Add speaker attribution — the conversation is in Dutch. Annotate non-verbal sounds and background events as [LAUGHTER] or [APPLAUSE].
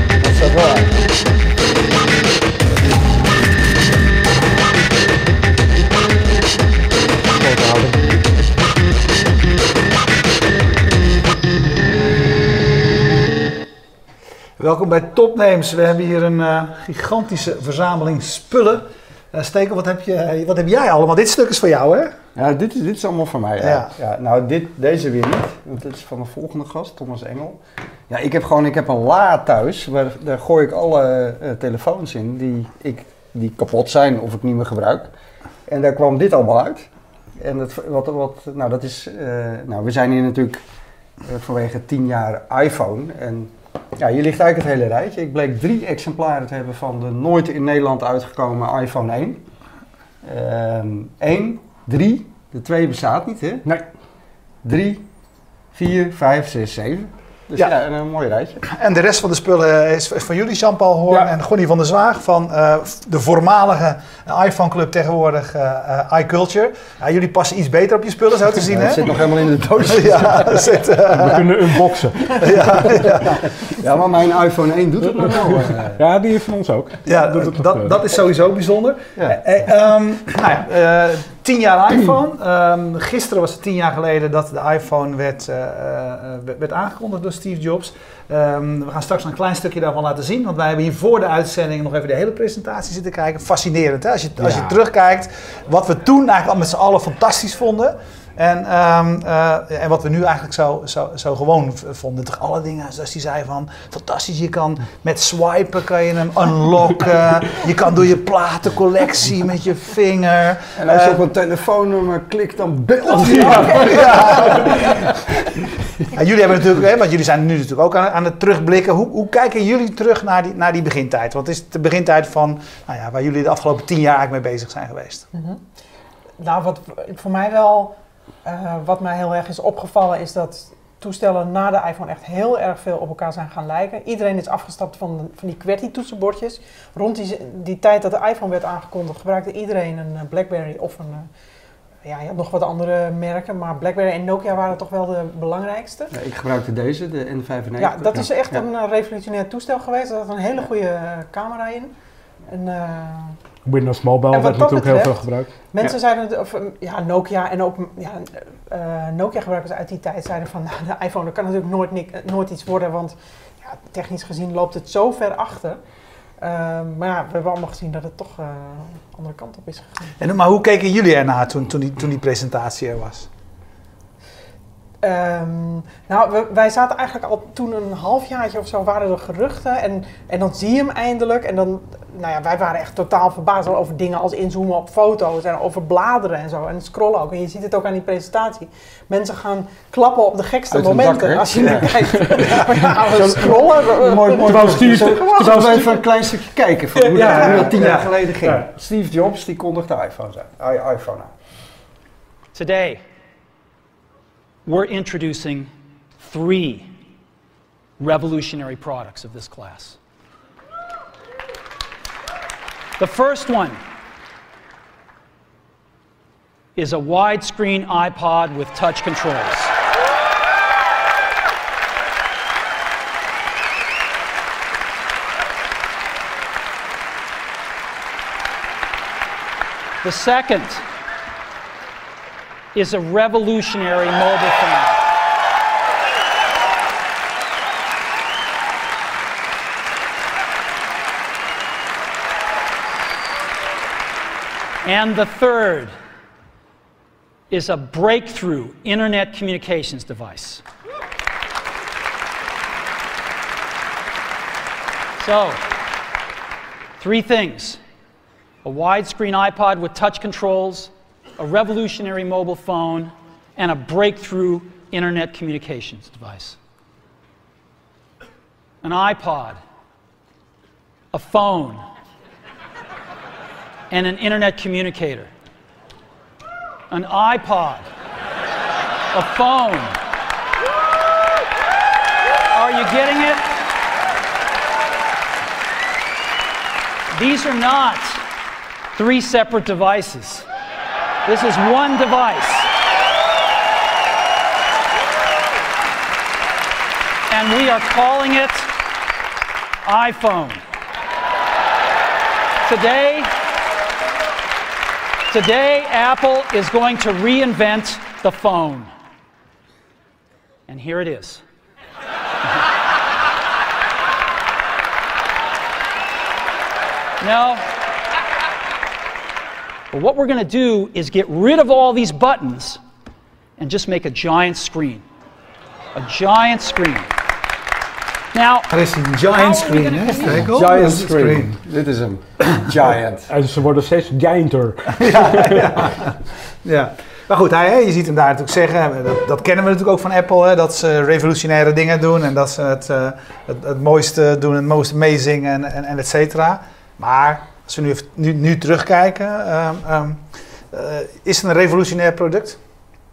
Speaker 1: Welkom bij Topnames. We hebben hier een uh, gigantische verzameling spullen. Uh, Stekel, wat heb, je, wat heb jij allemaal? Dit stuk is voor jou, hè?
Speaker 2: Ja, dit is, dit is allemaal van mij. Ja. ja. ja nou, dit, deze weer niet. Want dit is van de volgende gast, Thomas Engel. Ja, ik heb gewoon ik heb een la thuis. Waar, daar gooi ik alle uh, telefoons in die, ik, die kapot zijn of ik niet meer gebruik. En daar kwam dit allemaal uit. En dat, wat, wat, nou, dat is, nou, we zijn hier natuurlijk vanwege 10 jaar iPhone. En ja, hier ligt eigenlijk het hele rijtje. Ik bleek drie exemplaren te hebben van de nooit in Nederland uitgekomen iPhone 1. Um, 1, 3, de 2 bestaat niet, hè?
Speaker 1: Nee.
Speaker 2: 3, 4, 5, 6, 7. Dus ja. ja, een mooi rijtje.
Speaker 1: En de rest van de spullen is van jullie, Jean-Paul Hoorn ja. en Gonnie van der Zwaag van uh, de voormalige iPhone Club tegenwoordig uh, iCulture. Ja, jullie passen iets beter op je spullen, zo te zien, [LAUGHS] hè?
Speaker 2: Het zit nog helemaal in de doos. [LAUGHS]
Speaker 1: ja, zit,
Speaker 3: uh, [LAUGHS] We kunnen unboxen.
Speaker 2: ja, ja. ja, maar mijn iPhone 1 doet het nog wel.
Speaker 3: ja, die van ons ook.
Speaker 1: Ja, dat, dat, dat is sowieso bijzonder. Ja. Um, nou ja, tien jaar iPhone. Um, [CLEARS THROAT] gisteren was het tien jaar geleden dat de iPhone werd, uh, werd aangekondigd door Steve Jobs. Um, we gaan straks een klein stukje daarvan laten zien. Want wij hebben hier voor de uitzending nog even de hele presentatie zitten kijken. Fascinerend hè? Als je, als je terugkijkt wat we toen eigenlijk al met z'n allen fantastisch vonden. En, um, uh, en wat we nu eigenlijk zo, zo, zo gewoon vonden, toch alle dingen, zoals hij zei van, fantastisch, je kan met swipen kan je hem unlocken, je kan door je platencollectie met je vinger.
Speaker 2: En als je uh, op een telefoonnummer klikt, dan belt hij. Ja.
Speaker 1: ja. ja. jullie hebben natuurlijk, hè, want jullie zijn nu natuurlijk ook aan, aan het terugblikken. Hoe, hoe kijken jullie terug naar die, naar die begintijd? Want het is de begintijd van, nou ja, waar jullie de afgelopen tien jaar eigenlijk mee bezig zijn geweest.
Speaker 4: Mm -hmm. Nou, wat voor mij wel uh, wat mij heel erg is opgevallen is dat toestellen na de iPhone echt heel erg veel op elkaar zijn gaan lijken. Iedereen is afgestapt van, de, van die QWERTY-toetsenbordjes. Rond die, die, tijd dat de iPhone werd aangekondigd, gebruikte iedereen een BlackBerry of een... Uh, ja, je had nog wat andere merken, maar BlackBerry en Nokia waren toch wel de belangrijkste.
Speaker 2: Ja, ik gebruikte deze, de N95.
Speaker 4: Ja, dat is echt ja. een revolutionair toestel geweest. Er zat een hele goede camera in. En, uh,
Speaker 3: Windows Mobile werd natuurlijk heel veel gebruikt.
Speaker 4: Mensen ja. zeiden, of ja, Nokia en ook ja, uh, Nokia-gebruikers uit die tijd zeiden van, [LAUGHS] nou, de iPhone, dat kan natuurlijk nooit, nooit iets worden, want ja, technisch gezien loopt het zo ver achter. Uh, maar ja, we hebben allemaal gezien dat het toch uh, de andere kant op is gegaan.
Speaker 1: En, maar hoe keken jullie ernaar toen, toen, die, toen die presentatie er was?
Speaker 4: Um, nou, we, wij zaten eigenlijk al toen een halfjaartje of zo waren er geruchten en, en dan zie je hem eindelijk en dan, nou ja, wij waren echt totaal verbaasd over dingen als inzoomen op foto's en over bladeren en zo en scrollen ook. En je ziet het ook aan die presentatie. Mensen gaan klappen op de gekste
Speaker 2: Uit
Speaker 4: momenten
Speaker 2: dak,
Speaker 4: als je
Speaker 2: ja.
Speaker 4: naar kijkt. [LAUGHS] ja, we scrollen.
Speaker 2: mooi, mooi.
Speaker 3: Terwijl Steve,
Speaker 2: Terwijl we even een klein stukje kijken van hoe
Speaker 1: Ja,
Speaker 2: dat tien
Speaker 1: ja.
Speaker 2: jaar geleden ging.
Speaker 3: Ja.
Speaker 2: Steve Jobs die kondigde iPhones aan. IPhone aan.
Speaker 5: Today, we're introducing three revolutionary products of this class. The first one is a widescreen iPod with touch controls. The second is a revolutionary mobile phone. And the third is a breakthrough internet communications device. So, three things a widescreen iPod with touch controls, a revolutionary mobile phone, and a breakthrough internet communications device. An iPod, a phone, and an internet communicator. An iPod, a phone. Are you getting it? These are not three separate devices. This is one device. And we are calling it iPhone. Today, today Apple is going to reinvent the phone. And here it is. [LAUGHS] No. But what we're going to do is get rid of all these buttons and just make a giant screen. A giant screen. Now,
Speaker 1: er is een giant screen, hè?
Speaker 2: Giant screen. Dit is hem. Giant. [LAUGHS]
Speaker 3: En ze worden steeds gianter. [LAUGHS]
Speaker 1: ja, ja. ja. Maar goed, hij, je ziet hem daar natuurlijk zeggen, dat, dat, kennen we natuurlijk ook van Apple, hè, dat ze revolutionaire dingen doen en dat ze het, uh, het, het, mooiste doen, het most amazing en, en, en et cetera. Maar als we nu, nu, nu terugkijken, um, um, uh, is het een revolutionair product?